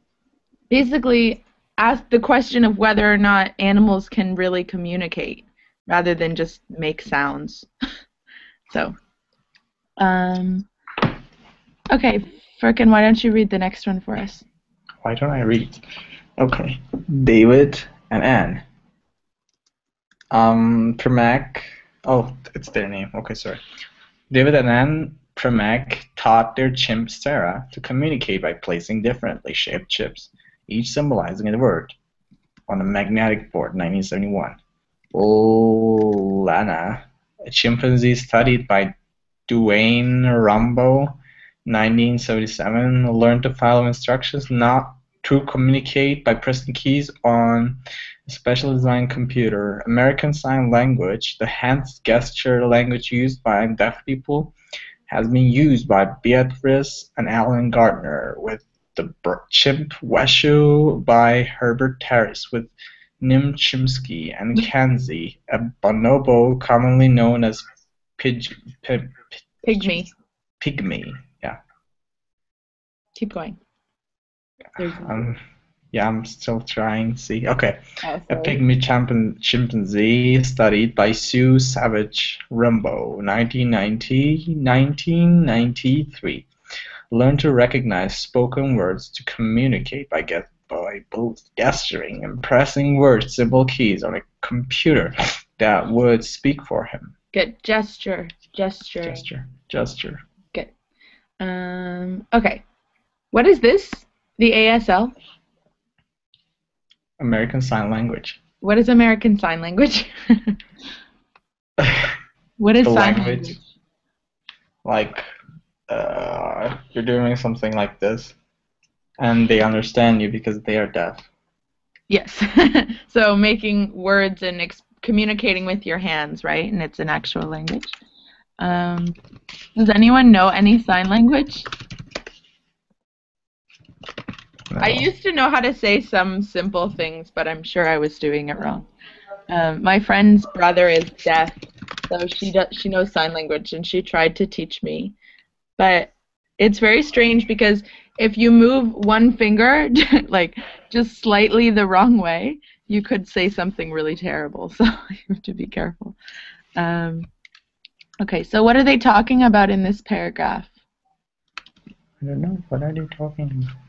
Basically, ask the question of whether or not animals can really communicate rather than just make sounds. so, um, okay, Furkan, why don't you read the next one for us? Why don't I read? Okay. David and Anne. Um, Premack. Oh, it's their name. Okay, sorry. David and Anne Premack taught their chimp Sarah to communicate by placing differently shaped chips, each symbolizing a word, on a magnetic board. 1971. Lana, a chimpanzee studied by Duane Rumbaugh, 1977, learned to follow instructions not to communicate by pressing keys on a special designed computer. American Sign Language, the hand gesture language used by deaf people, has been used by Beatrice and Alan Gardner, with the chimp Washoe by Herbert Harris, with Nim Chimpsky and mm-hmm. Kanzi, a bonobo commonly known as pig, pig, Pygmy. pygmy. Keep going. Um, yeah, I'm still trying. See, okay. oh, A pygmy chimpan- chimpanzee studied by Sue Savage Rumbaugh, 1990 1993. Learned to recognize spoken words to communicate by get, by both gesturing and pressing word symbol keys on a computer that would speak for him. Good. Gesture. Gesture. Gesture. Gesture. Good. Um, okay. What is this? The ASL? American Sign Language. What is American Sign Language? what is sign language. language? like uh, you're doing something like this, and they understand you because they are deaf. Yes. so making words and ex- communicating with your hands, right? And it's an actual language. Um, does anyone know any sign language? I used to know how to say some simple things, but I'm sure I was doing it wrong. Um, my friend's brother is deaf, so she does she knows sign language, and she tried to teach me, but it's very strange because if you move one finger like just slightly the wrong way, you could say something really terrible. So you have to be careful. Um, okay, so what are they talking about in this paragraph? I don't know. What are they talking?